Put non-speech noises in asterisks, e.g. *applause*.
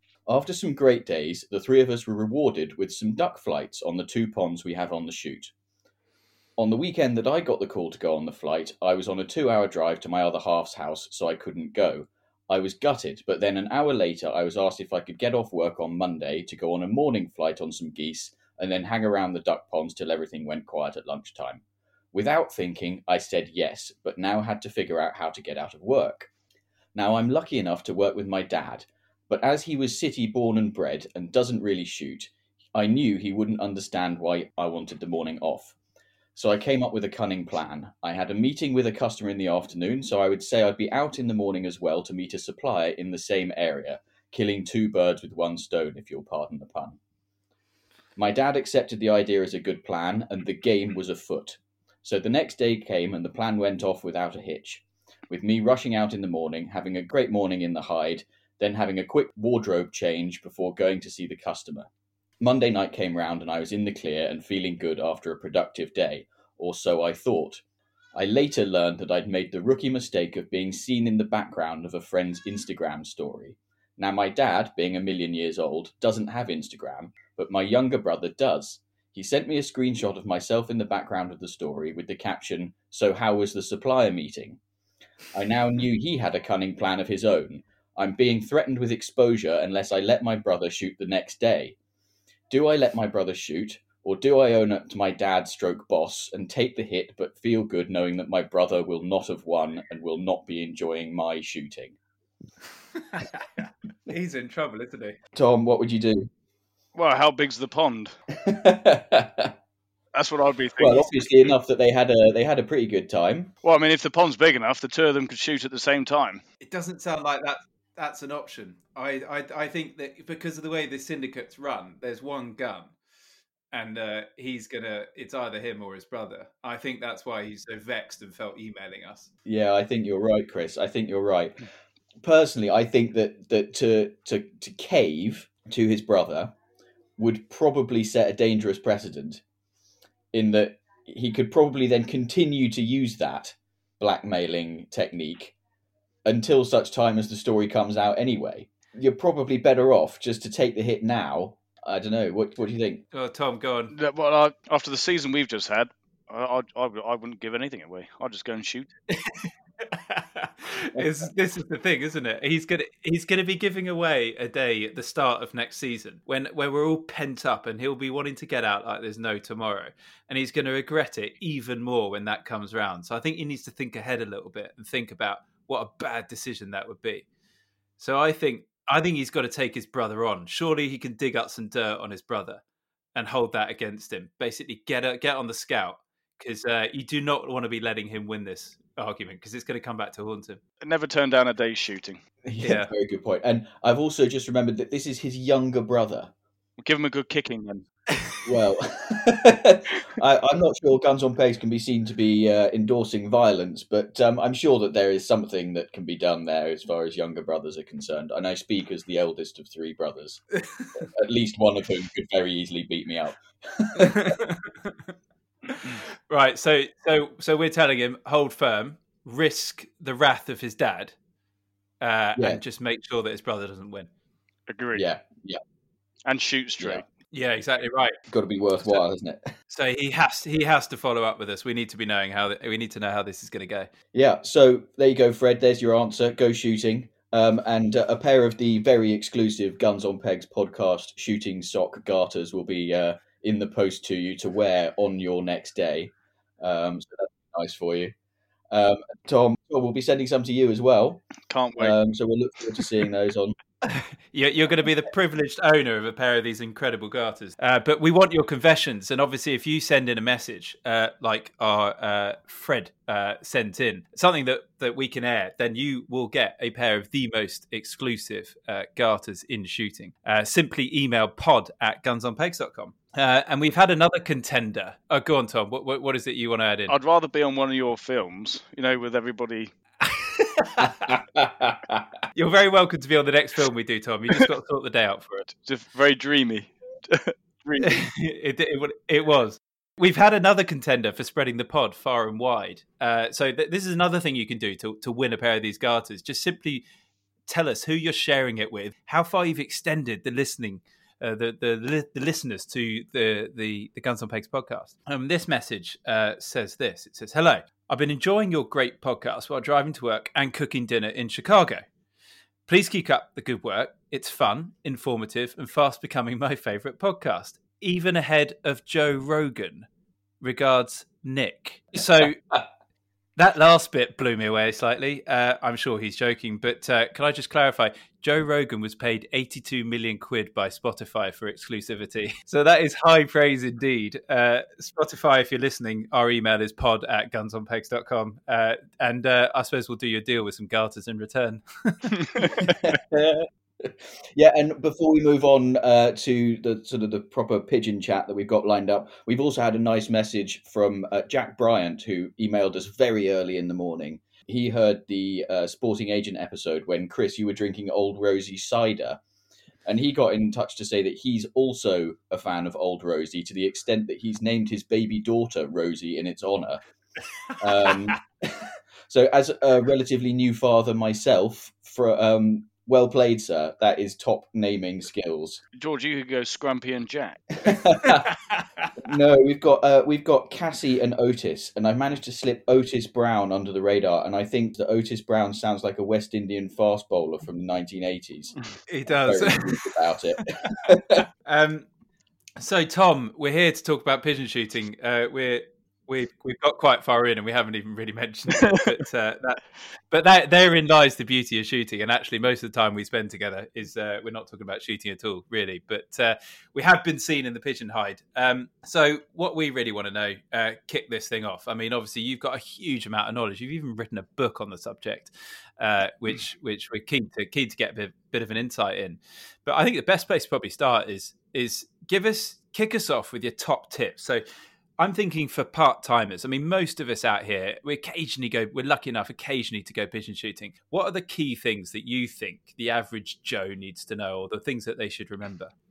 After some great days, the three of us were rewarded with some duck flights on the two ponds we have on the shoot. On the weekend that I got the call to go on the flight, I was on a two hour drive to my other half's house, so I couldn't go. I was gutted, but then an hour later I was asked if I could get off work on Monday to go on a morning flight on some geese and then hang around the duck ponds till everything went quiet at lunchtime. Without thinking, I said yes, but now had to figure out how to get out of work. Now I'm lucky enough to work with my dad, but as he was city born and bred and doesn't really shoot, I knew he wouldn't understand why I wanted the morning off. So I came up with a cunning plan. I had a meeting with a customer in the afternoon, so I would say I'd be out in the morning as well to meet a supplier in the same area, killing two birds with one stone, if you'll pardon the pun. My dad accepted the idea as a good plan, and the game was afoot. So the next day came, and the plan went off without a hitch, with me rushing out in the morning, having a great morning in the hide, then having a quick wardrobe change before going to see the customer. Monday night came round and I was in the clear and feeling good after a productive day, or so I thought. I later learned that I'd made the rookie mistake of being seen in the background of a friend's Instagram story. Now, my dad, being a million years old, doesn't have Instagram, but my younger brother does. He sent me a screenshot of myself in the background of the story with the caption, So, how was the supplier meeting? I now knew he had a cunning plan of his own. I'm being threatened with exposure unless I let my brother shoot the next day. Do I let my brother shoot, or do I own up to my dad stroke boss and take the hit but feel good knowing that my brother will not have won and will not be enjoying my shooting? *laughs* He's in trouble, isn't he? Tom, what would you do? Well, how big's the pond? *laughs* That's what I'd be thinking. Well, obviously enough that they had a they had a pretty good time. Well, I mean, if the pond's big enough, the two of them could shoot at the same time. It doesn't sound like that. That's an option. I, I, I think that because of the way the syndicates run, there's one gun, and uh, he's gonna. It's either him or his brother. I think that's why he's so vexed and felt emailing us. Yeah, I think you're right, Chris. I think you're right. Personally, I think that that to to to cave to his brother would probably set a dangerous precedent in that he could probably then continue to use that blackmailing technique until such time as the story comes out anyway. You're probably better off just to take the hit now. I don't know. What What do you think? Oh, Tom, go on. Well, I, after the season we've just had, I, I, I wouldn't give anything away. I'd just go and shoot. *laughs* this, this is the thing, isn't it? He's gonna he's gonna be giving away a day at the start of next season when when we're all pent up and he'll be wanting to get out like there's no tomorrow, and he's going to regret it even more when that comes round. So I think he needs to think ahead a little bit and think about what a bad decision that would be. So I think I think he's got to take his brother on. Surely he can dig up some dirt on his brother and hold that against him. Basically, get a, get on the scout because uh, you do not want to be letting him win this argument because it's going to come back to haunt him. Never turn down a day's shooting. Yeah, yeah, very good point. And I've also just remembered that this is his younger brother. give him a good kicking then. Well, *laughs* I, am not sure Guns on Pegs can be seen to be uh, endorsing violence, but um, I'm sure that there is something that can be done there as far as younger brothers are concerned. And I speak as the eldest of three brothers. *laughs* At least one of whom could very easily beat me up. *laughs* right. So, so, so we're telling him hold firm, risk the wrath of his dad, uh, yeah. and just make sure that his brother doesn't win. Agree. Yeah. Yeah. And shoot straight. Yeah. Yeah, exactly right. Got to be worthwhile, isn't it? *laughs* So he has he has to follow up with us. We need to be knowing how we need to know how this is going to go. Yeah. So there you go, Fred. There's your answer. Go shooting. Um, and uh, a pair of the very exclusive Guns on Pegs podcast shooting sock garters will be uh, in the post to you to wear on your next day. Um, so that's nice for you. Um, Tom, we'll be sending some to you as well. Can't wait. Um, so we'll look forward to seeing those on you're going to be the privileged owner of a pair of these incredible garters. Uh, but we want your confessions. And obviously, if you send in a message uh, like our uh, Fred uh, sent in, something that, that we can air, then you will get a pair of the most exclusive uh, garters in shooting. Uh, simply email pod at gunsonpegs.com. Uh, and we've had another contender. Oh, go on, Tom. What, what, what is it you want to add in? I'd rather be on one of your films, you know, with everybody *laughs* You're very welcome to be on the next film we do, Tom. You just got to sort the day out for it. Just very dreamy. *laughs* dreamy. *laughs* it, it, it, was. We've had another contender for spreading the pod far and wide. Uh, so th- this is another thing you can do to, to win a pair of these garters. Just simply tell us who you're sharing it with, how far you've extended the listening uh, the, the the listeners to the the, the Guns on Pegs podcast. Um, this message uh, says this. It says, "Hello, I've been enjoying your great podcast while driving to work and cooking dinner in Chicago. Please keep up the good work. It's fun, informative, and fast becoming my favorite podcast, even ahead of Joe Rogan. Regards, Nick." *laughs* So. That last bit blew me away slightly. Uh, I'm sure he's joking, but uh, can I just clarify? Joe Rogan was paid 82 million quid by Spotify for exclusivity. *laughs* So that is high praise indeed. Uh, Spotify, if you're listening, our email is pod at gunsonpegs.com. Uh, and uh, I suppose we'll do your deal with some garters in return. *laughs* *laughs* yeah, and before we move on uh, to the sort of the proper pigeon chat that we've got lined up, we've also had a nice message from uh, Jack Bryant who emailed us very early in the morning. He heard the uh, sporting agent episode when Chris, you were drinking Old Rosie cider, and he got in touch to say that he's also a fan of Old Rosie to the extent that he's named his baby daughter Rosie in its honor. Um, *laughs* *laughs* so, as a relatively new father myself, for um, Well played, sir. That is top naming skills. George, you could go Scrumpy and Jack. *laughs* *laughs* no, we've got uh, we've got Cassie and Otis, and I've managed to slip Otis Brown under the radar, and I think that Otis Brown sounds like a West Indian fast bowler from the 1980s. *laughs* He does. about it. um, so, Tom, we're here to talk about pigeon shooting. Uh, we're we've we've got quite far in and we haven't even really *laughs* mentioned it. But uh, *laughs* that, but that therein lies the beauty of shooting. And actually, most of the time we spend together is uh, we're not talking about shooting at all, really. But uh, we have been seen in the pigeon hide. Um, so what we really want to know, uh, kick this thing off. I mean, obviously you've got a huge amount of knowledge. You've even written a book on the subject, uh, which which we're keen to keen to get a bit, bit of an insight in. But I think the best place to probably start is is give us kick us off with your top tips. So I'm thinking for part timers. I mean, most of us out here, we occasionally go, we're lucky enough occasionally to go pigeon shooting. What are the key things that you think the average Joe needs to know or the things that they should remember?